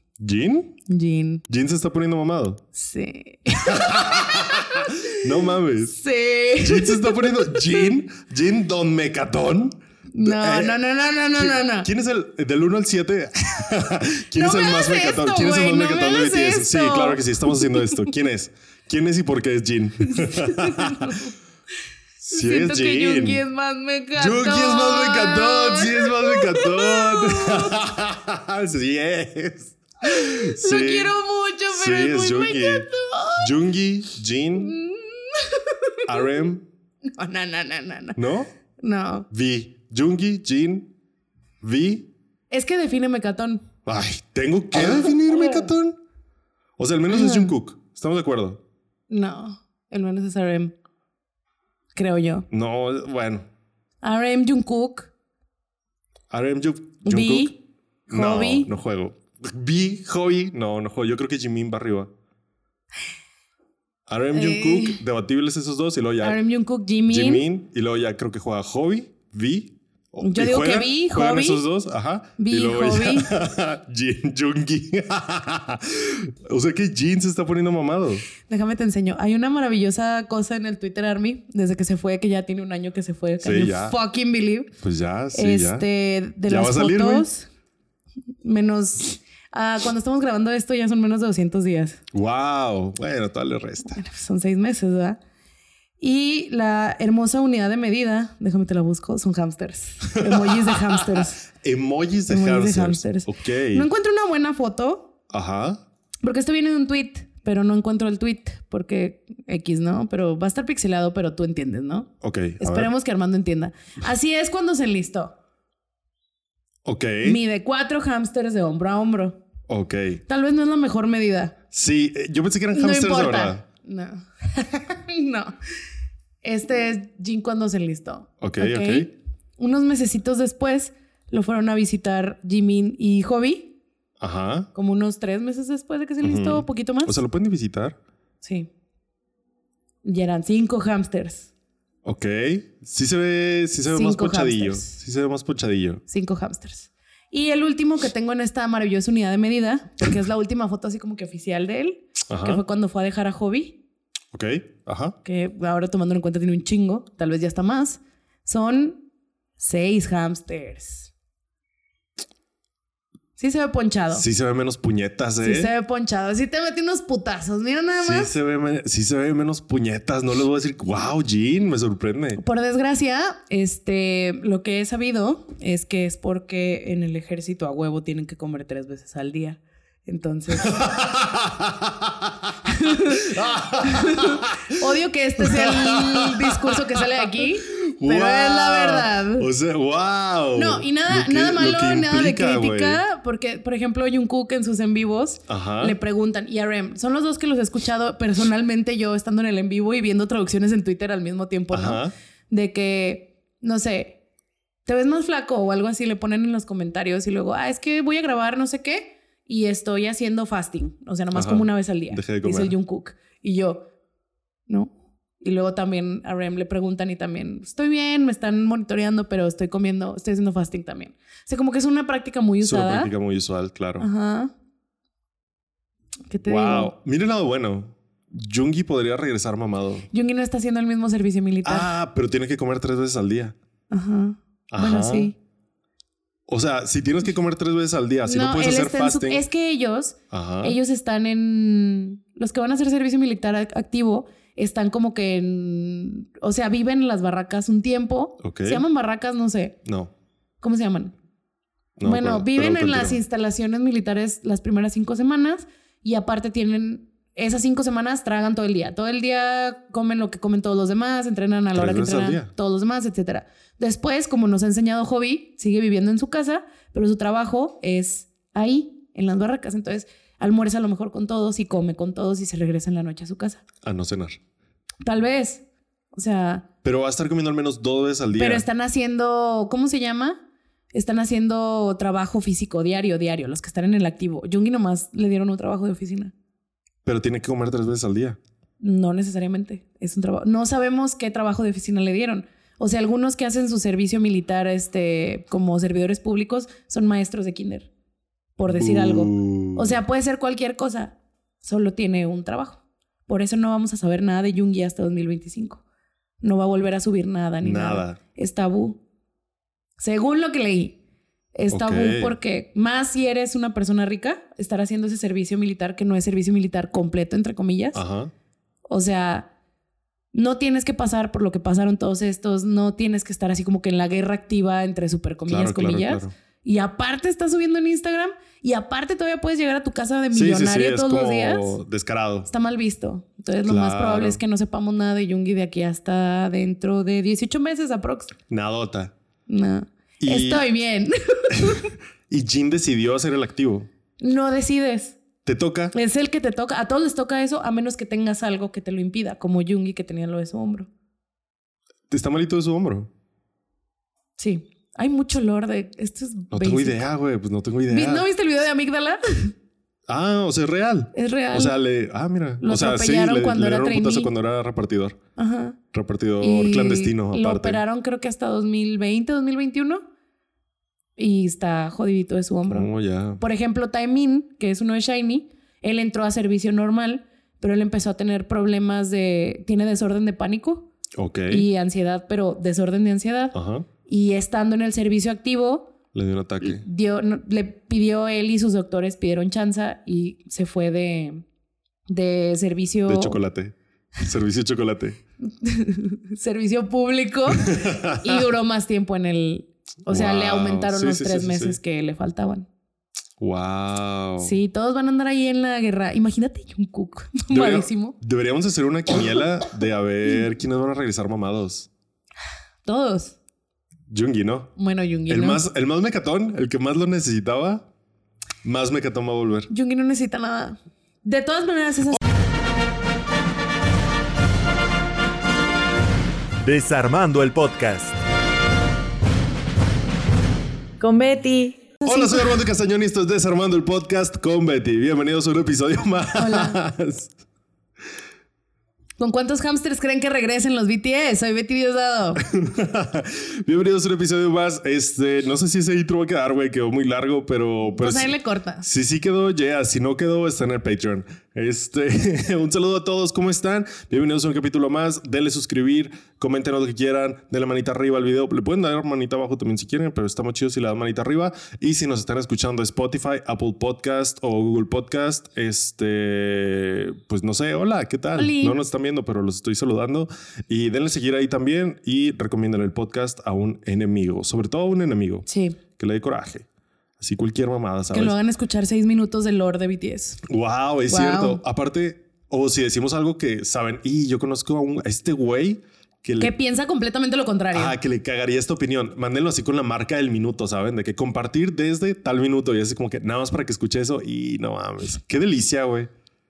¿Jean? Jean. ¿Jean se está poniendo mamado? Sí. No mames. Sí. ¿Jean se está poniendo... ¿Jean? ¿Jean Don Mecatón? No, Eh, no, no, no, no, no, no, no. ¿Quién es el... Del 1 al 7? ¿Quién No es el me más hagas mecatón? esto, ¿Quién es el más güey, no me mecatón de hagas BTS? Sí, esto. claro que sí. Estamos haciendo esto. ¿Quién es? ¿Quién es y por qué es Jean? sí Siento es que Jean. Yuki es más mecatón. Yuki es más mecatón, sí es más mecatón. sí es. Lo Sí. quiero mucho, Sí, pero es muy es Yuki. mecatón. Jungi, Jin, RM, No, no, no, no, no, no. ¿no? No. Vi. Jungi, Jin, Vi. Es que define mecatón. Ay, ¿tengo que definirme, catón? O sea, al menos es Jungkook. ¿Estamos de acuerdo? No. El menos es RM. Creo yo. No, bueno. RM Jungkook. RM, Jung- Jungkook. B. No, Hobby. no juego. Vi, Hobby. No, no juego. Yo creo que Jimin va arriba. RM, Eh. Jungkook, debatibles esos dos y luego ya RM Jungkook, Jimin. ah. Jimin y luego ya creo que juega Hobby, Vi. o- Yo y digo que juegan- Vi, juegan Hobby. esos dos, ajá. Vi, y luego ya Jin, Jungi. o sea que Jin se está poniendo mamado. Déjame te enseño. Hay una maravillosa cosa en el Twitter Army desde que se fue, que ya tiene un año que se fue. Can Sí, you ya. fucking believe. Pues ya, sí, ya. este, de Ya las va a salir, güey. fotos. Menos. ah, cuando estamos grabando esto ya son menos de 200 días. Wow. Bueno, tal le resta. Bueno, son seis meses, ¿verdad? Y la hermosa unidad de medida, déjame te la busco, son hamsters. Emojis de hamsters. Emojis de Emojis hamsters. de hamsters. Ok. No encuentro una buena foto, Ajá. porque esto viene de un tweet, pero no encuentro el tweet, porque X, ¿no? Pero va a estar pixelado, pero tú entiendes, ¿no? Ok. a ver. Esperemos que Armando entienda. Así es cuando se enlistó. Ok. Mide cuatro hamsters de hombro a hombro. Ok. Tal vez no es la mejor medida, Sí, eh, yo pensé que eran No hamsters de importa. verdad. No. no. Este es Jin cuando se enlistó. Ok, ok. Unos mesecitos después lo fueron a visitar Jimin y Hobby, Ajá. como unos tres meses después de que se enlistó, Ujú. poquito más. O sea, lo pueden visitar. sí. Y eran cinco hamsters. Ok. Sí se ve, sí se ve más Cinco pochadillo. hamsters. Sí se ve más pochadillo. Cinco hamsters. Y el último que tengo en esta maravillosa unidad de medida, porque es la última foto así como que oficial de él, que Ajá. fue cuando fue a dejar a Hobby. Ok. Ajá. que ahora tomando en cuenta tiene un chingo, tal vez ya está más, son seis hamsters. Sí se ve ponchado. Sí Sí, se ve menos puñetas, eh. se ve ponchado. Sí te metí unos putazos. Mira nada Sí más. se ve, men- sí se ve menos puñetas. No les voy a decir, wow, Jean, me sorprende. Por desgracia, este, lo que he sabido es que es porque en el ejército a huevo tienen que comer tres veces al día. Entonces, odio que este sea el discurso que sale de aquí, pero Wow. es la verdad. O sea, wow. No, y nada, Lo que- nada lo malo, que nada de implica, güey. crítica, porque, por ejemplo, Jungkook en sus en vivos Ajá. le preguntan, y a RM, son los dos que los he escuchado personalmente yo estando en el en vivo y viendo traducciones en Twitter al mismo tiempo, ¿no? Ajá. De que, no sé, te ves más flaco o algo así, le ponen en los comentarios y luego, ah, es que voy a grabar no sé qué y estoy haciendo fasting, o sea, nomás Ajá. como una vez al día, Dejé de dice el comer. Jungkook. Y yo, no. Y luego también a Rem le preguntan y también, estoy bien, me están monitoreando, pero estoy comiendo, estoy haciendo fasting también. O sea, como que es una práctica muy Es una usada. práctica muy usual, claro. Ajá. ¿Qué te Wow. digo? Mira el lado bueno. Jungi podría regresar mamado. Jungi no está haciendo el mismo servicio militar. Ah, pero tiene que comer tres veces al día. Ajá. Ajá. Bueno, sí. O sea, si tienes que comer tres veces al día, si no, puedes él hacer está en su- fasting. es que ellos, Ajá. ellos están en... Los que van a hacer servicio militar ac- activo están como que en... O sea, viven en las barracas un tiempo. Ok. Se llaman barracas, no sé. No. ¿Cómo se llaman? no bueno, pero- viven pero en las continúa. instalaciones militares las primeras cinco semanas y aparte tienen esas cinco semanas tragan todo el día. Todo el día comen lo que comen todos los demás, entrenan a la Tres hora que veces al entrenan día. todos los demás, etcétera. Después, como nos ha enseñado Hobby, sigue viviendo en su casa, pero su trabajo es ahí, en las barracas. Entonces, almuerza a lo mejor con todos y come con todos y se regresa en la noche a su casa. A Ah, no cenar. Tal vez. O sea, Pero va a estar comiendo al menos dos veces al día. pero están haciendo, ¿cómo se llama? Están haciendo trabajo físico diario, diario, los que están en el activo. Jungi nomás le dieron un trabajo de oficina. Pero tiene que comer tres veces al día. No necesariamente, es un trabajo. No sabemos qué trabajo de oficina le dieron. O sea, algunos que hacen su servicio militar este, como servidores públicos son maestros de kinder. por decir algo. Uh, O sea, puede ser cualquier cosa, solo tiene un trabajo. Por eso no vamos a saber nada de Jungi hasta 2025. No va a volver a subir nada ni nada. nada. Es tabú. Según lo que leí, es tabú Ok. porque más si eres una persona rica, estar haciendo ese servicio militar que no es servicio militar completo, entre comillas. Ajá. O sea, no tienes que pasar por lo que pasaron todos estos, no tienes que estar así como que en la guerra activa entre super comillas, Claro, claro, comillas. claro. Y aparte estás subiendo en Instagram y aparte todavía puedes llegar a tu casa de Sí, millonario sí, sí, es todos los días. como descarado. Está mal visto. Entonces lo más Claro. probable es que no sepamos nada de Jungi de aquí hasta dentro de 18 meses aprox. Nadota. No. Y, Estoy bien. y Jin decidió hacer el activo. No decides. Te toca. Es el que te toca. A todos les toca eso a menos que tengas algo que te lo impida, como Jungi que tenía lo de su hombro. Está malito de su hombro. Sí. Hay mucho olor de... Esto es No tengo basic. idea, güey. Pues no tengo Vi- idea. ¿No viste el video de Amígdala? Ah, o sea, es real. Es real. O sea, le. Ah, mira. Lo o sea, sí, le, atropellaron cuando le era dieron un putazo trainee. cuando era repartidor. Ajá. Repartidor Y clandestino, Lo aparte. operaron creo que hasta 2020, 2021. Y está jodidito de su hombro. No, Oh, ya. Por ejemplo, Taemin, que es uno de Shiny, él entró a servicio normal, pero él empezó a tener problemas de... Tiene desorden de pánico Ok. y ansiedad, pero desorden de ansiedad. Ajá. Y estando en el servicio activo, Le dio un ataque. dio, no- le pidió él y sus doctores pidieron chanza y se fue de, de servicio, De chocolate. Servicio de chocolate. servicio público y duró más tiempo en el... O sea, le Wow. aumentaron Sí, los sí, sí, tres sí, meses sí. que le faltaban. Wow. Sí, todos van a andar ahí en la guerra. Imagínate Jungkook, Debería- malísimo. Deberíamos hacer una quiniela de a ver quiénes van a regresar mamados. Todos. Jungi, ¿no? Bueno, Jungi El no. más, el más mecatón, el que más lo necesitaba, más mecatón va a volver. Jungi no necesita nada. De todas maneras, esas... Desarmando el podcast. Con Betty. Hola, soy Armando Castañón y esto es Desarmando el Podcast con Betty. Bienvenidos a un episodio más. Hola. ¿Con cuántos hamsters creen que regresen los BTS? Soy Betty Diosdado. Pues Bienvenidos a un episodio más. Este, no sé si ese intro va a quedar, güey, quedó muy largo, pero. pero Pues sí- ahí le cortas. Si sí quedó, yeah. Si no quedó, está en el Patreon. Este, un saludo a todos. ¿Cómo están? Bienvenidos a un capítulo más. Denle suscribir, coméntenos lo que quieran. Denle manita arriba al video. Le pueden dar manita abajo también si quieren, pero está muy chido si le dan manita arriba. Y si nos están escuchando Spotify, Apple Podcast o Google Podcast, este, pues no sé. Hola, ¿qué tal? Oli. No nos están viendo, pero los estoy saludando. Y denle seguir ahí también y recomienden el podcast a un enemigo, sobre todo a un enemigo Sí. que le dé coraje. Así cualquier mamada, ¿sabes? Que lo hagan escuchar seis minutos del lore de BTS. Wow, es Wow. cierto. Aparte, o si decimos algo que saben, y yo conozco a, un, a este güey que Que le, piensa completamente lo contrario. ah, que le cagaría esta opinión, mándenlo así con la marca del minuto, saben, de que compartir desde tal minuto y así como que nada más para que escuche eso y no mames. Qué delicia, güey.